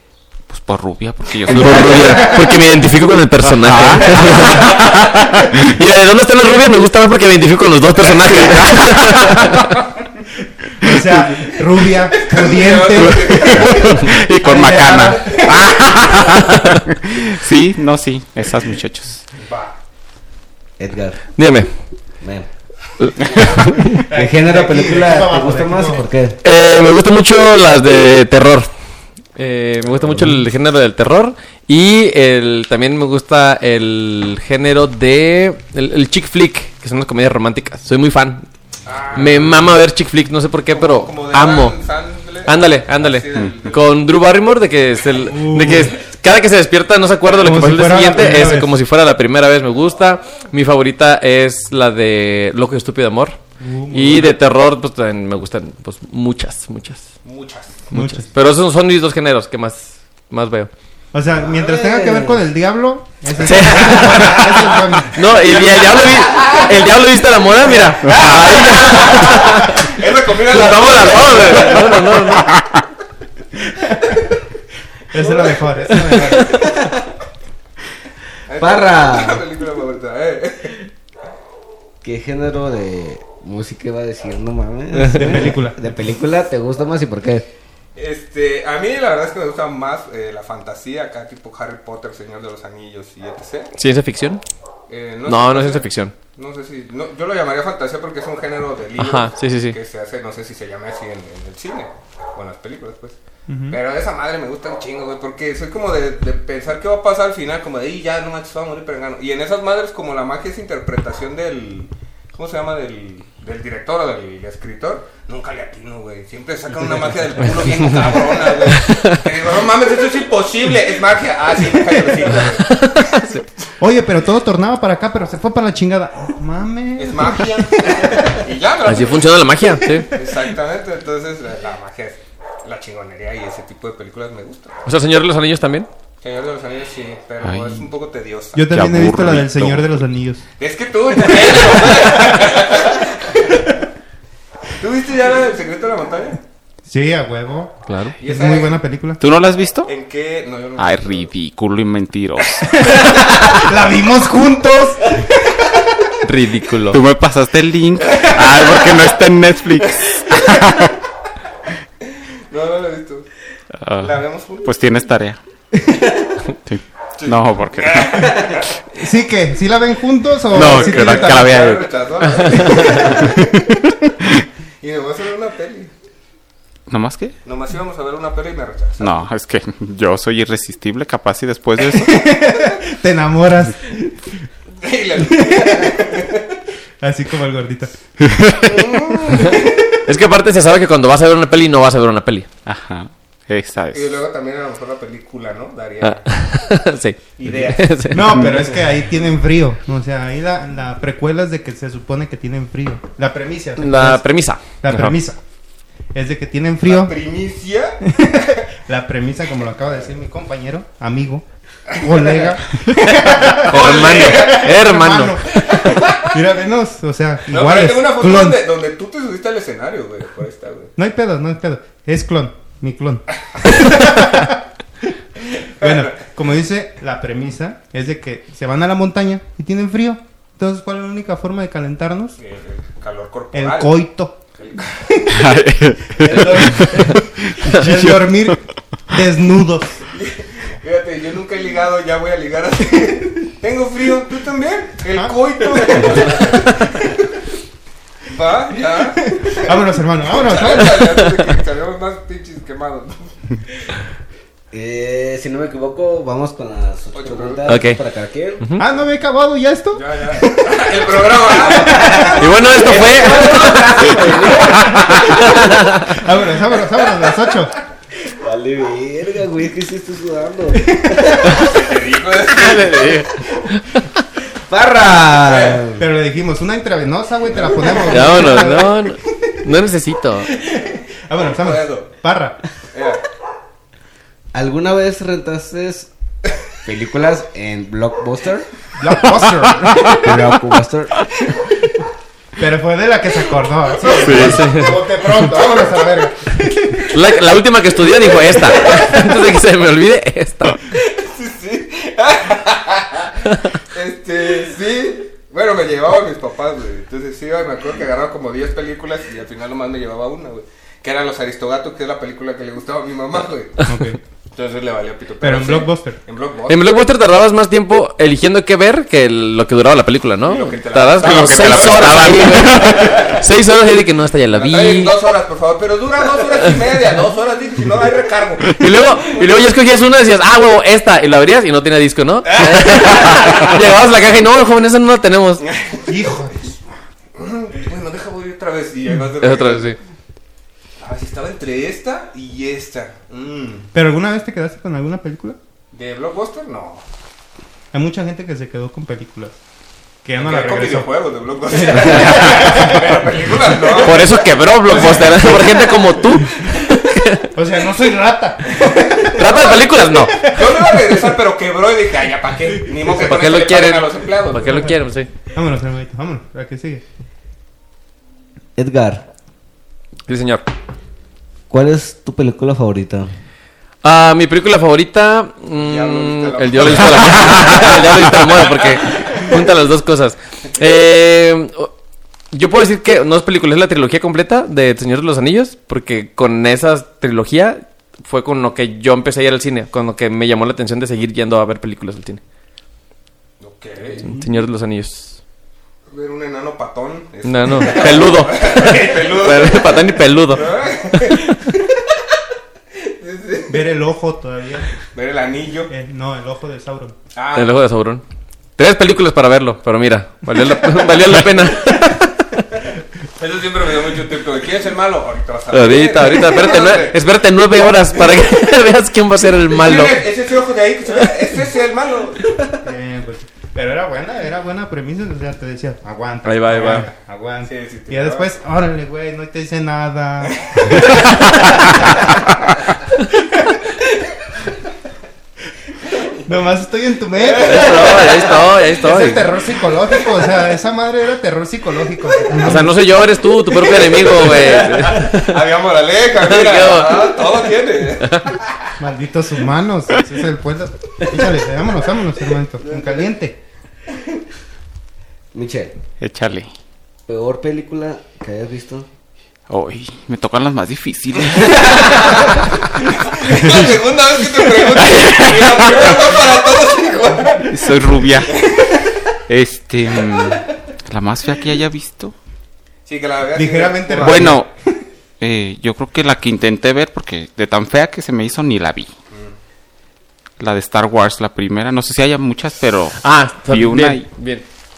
Pues por rubia, porque yo Por soy rubia, porque me identifico con el personaje. Mira, ¿de dónde están las rubias? Me gusta más porque me identifico con los dos personajes. O sea, rubia, pudiente. y con Ay, macana. sí, no, sí, esas muchachos. Va. Edgar, Dígame. ven. ¿Qué género de película te gusta más y por qué? Eh, me gustan mucho las de terror. Eh, me gusta mucho el género del terror. Y el, también me gusta el género de. El, el chick flick, que son las comedias románticas. Soy muy fan. Me mama ver chick flick, no sé por qué, pero Como de amo. Ah, Dan Sandler. Ándale, ándale. Así del- del- Con Drew Barrymore, de que, es el- de que es- cada que se despierta no se acuerda lo que Como pasó si el día fuera la siguiente. primera Es vez. como si fuera la primera vez, me gusta. Mi favorita es la de Loco y Estúpido Amor. Uh, y de terror, pues también me gustan pues, muchas, muchas, Muchas. muchas. Muchas. Pero esos son mis dos géneros que más, más veo. O sea, mientras tenga que ver con el diablo, Ese es- ese es bueno. No, el, el diablo, vi- el diablo viste a la moda, mira. Él recomienda la Juntamos las dos, güey. No, no, no, no. Ese es lo mejor, ese es lo mejor. Parra. La película favorita, eh. ¿Qué género de música iba a decir? No mames. De película. ¿De película te gusta más y por qué? Este, a mí la verdad es que me gusta más eh, la fantasía, acá tipo Harry Potter, Señor de los Anillos y etc. ¿Ciencia ficción? Eh, No, no es sé- ciencia ficción. No sé si. no, yo lo llamaría fantasía porque es un género de libros Ajá, sí, sí, sí. que se hace, no sé si se llama así en, en el cine o en las películas, pues. Pero esa madre me gusta un chingo, güey, porque soy como de, de pensar qué va a pasar al final, como de, y ya, no manches, va a morir, pero gano. Y en esas madres, como la magia es interpretación del. ¿Cómo se llama? Del, del director o del escritor, nunca le atino, güey. Siempre sacan una magia del culo bien cabrona, güey. Que digo, no mames, esto es imposible, es magia. Ah, sí, cállate, sí, güey. Oye, pero todo tornaba para acá, pero se fue para la chingada. Oh, mames. es magia. y ya, pues, güey. Así funciona la magia, sí. Exactamente, entonces la, la magia es la chingonería y ese tipo de películas me gusta. O sea, Señor de los Anillos también. Señor de los Anillos sí, pero Ay. es un poco tediosa. Yo también he visto la del aburrido. Señor de los Anillos. Es que tú, güey. ¿tú viste ya la del secreto de la montaña? Sí, a huevo. Claro. ¿Y Es esa muy buena película. ¿Tú no la has visto? ¿En qué? No, yo no. Eh, Ay, ridículo y mentiroso. ¡La vimos juntos! Ridículo. Tú me pasaste el link. Ay, porque no está en Netflix. No, no la he visto. Ah, La vemos juntos. pues tienes tarea. Sí. No, porque ¿Sí que? ¿Sí la ven juntos o No, sí que la- tiene- que la vea yo. Rechazó, ¿no? Y me voy a hacer una peli. ¿No más que? Nomás íbamos a ver una peli y me rechazó. No, es que yo soy irresistible, capaz y después de eso. te enamoras? Y la- Así como el gordito. Es que aparte se sabe que cuando vas a ver una peli no vas a ver una peli. Ajá. Esa Y es. luego también a lo mejor la película, ¿no? Daría Ah. sí. idea. Sí. No, pero es que ahí tienen frío. O sea, ahí la, la precuela es de que se supone que tienen frío. La premisa. La premisa. la Ajá. premisa. Es de que tienen frío. Primicia. La premisa, como lo acaba de decir mi compañero, amigo, colega, Hermano. Hermano. Mira, venos, o sea, No, igual pero es tengo una foto clon. donde, donde tú te subiste al escenario, güey. Por esta, güey. No hay pedo, no hay pedo. Es clon, mi clon. bueno, como dice, la premisa es de que se van a la montaña y tienen frío. Entonces, ¿cuál es la única forma de calentarnos? El calor El corporal. coito. El Yo- dormir desnudos. Fíjate, yo nunca he ligado, ya voy a ligar así. tengo frío, tú también. El Ah. coito. Va, ya. Vámonos, hermano, vámonos. Ya, vámonos. ya, antes de que salgamos más pinches quemados. Eh, si no me equivoco, vamos con las ocho Ocho preguntas Ok. para cada quien. Ah, ¿no había acabado ya esto? Ya, ya. El programa. Y bueno, esto fue. Vámonos, vámonos, vámonos, las ocho. Vale, verga, güey, que sí estoy sudando. Te digo, ¡Parra! Pero le dijimos, una intravenosa, güey, te la ponemos. güey. No, no, no, no. No necesito. Vámonos, vámonos. Puedo. Parra. mira, ¿Alguna vez rentaste películas en Blockbuster? Blockbuster. Blockbuster. Pero fue de la que se acordó. Sí, sí. Bote pronto, vámonos a la verga. La, la última que estudió dijo esta. Antes de que se me olvide, esta. Este, sí. Bueno, me llevaban mis papás, güey. Entonces, sí, me acuerdo que agarraba como 10 películas y al final nomás me llevaba una, güey. Que era Los Aristogatos, que es la película que le gustaba a mi mamá, güey. Entonces le valía pito. Pero en sí, Blockbuster. En Blockbuster. En Blockbuster tardabas más tiempo eligiendo qué ver que el- lo que duraba la película, ¿no? Y lo que te la- Ah, Tardabas lo como que te la seis horas ahí, güey. Seis horas ahí de que no, esta ya la La vi. traen Dos horas, por favor. Pero dura dos horas y media. Dos horas, dije, si no hay recargo. Y luego, y luego ya escogías una y decías, ah, huevo, esta. Y la abrías y no tenía disco, ¿no? Llegabas a la caja y no, joven, esa no la tenemos. Hijo. Bueno, deja voy otra vez. Y ahí vas de Es otra vez, sí. A ver si estaba entre esta y esta. Mm. ¿Pero alguna vez te quedaste con alguna película? ¿De Blockbuster? No. Hay mucha gente que se quedó con películas. Que ya no Me la quedé con regresó. videojuegos de Blockbuster. Pero películas no. Por eso quebró Blockbuster, por gente como tú. O sea, no soy rata. Trata de películas, no. Yo me iba a regresar, pero quebró y dije, ay, ya, ¿para qué? Ni modo que ¿Para con qué eso lo le quieren? paguen a los empleados. ¿Para qué lo quieren? Sí. Vámonos, hermanito, vámonos. ¿A qué sigue? Edgar, Sí, señor. ¿cuál es tu película favorita? Ah, mi película favorita. mm, Diablo viste la- el Diablo viste la moda. el Diablo viste la moda, porque junta las dos cosas. Eh, yo puedo decir que no es película, es la trilogía completa de El Señor de los Anillos, porque con esa trilogía fue con lo que yo empecé a ir al cine, con lo que me llamó la atención de seguir yendo a ver películas al cine. Ok. El Señor de los Anillos. Ver un enano patón. es- No, no, peludo. Peludo. Patán y peludo. Ver el ojo todavía. Ver el anillo. Eh, no, el ojo de Sauron. Ah, El ojo de Sauron. Tres películas para verlo, pero mira, valió la, valió la pena. eso siempre me dio mucho tiempo. ¿Quién es el malo? Ahorita vas a ver. Ahorita, ahorita, espérate, nue- espérate nueve horas para que veas quién va a ser el malo. Mira, Ese es el ojo de ahí. que se ve. Ese es el malo. Eh, güey. Pero era buena, era buena premisa. O sea, te decía, aguanta. Ahí va, ahí va. aguanta, Aguanta. Sí, sí, te y ya va. después, órale, güey, no te hice nada. Nomás estoy en tu Ahí mente. estoy, ahí estoy, ahí Es el estoy. terror psicológico, o sea, esa madre era terror psicológico. O sea, no soy yo, eres tú, tu propio enemigo, güey. Había moraleja, mira. ¿Qué va? Ah, todo tiene. Malditos humanos, ese es el pueblo. Échale, vámonos, vámonos, hermanito. En caliente. Michelle, Échale. ¿peor película que hayas visto? Uy, me tocan las más difíciles. Es la segunda vez que te pregunto. Y la primera fue para todos igual. Soy rubia. Este. mm, La más fea que haya visto. Sí, que la verdad. Ligeramente sí, raro. Bueno, eh, yo creo que la que intenté ver, porque de tan fea que se me hizo, ni la vi. La de Star Wars, la primera. No sé si haya muchas, pero. Ah, o sea, Y una bien, bien.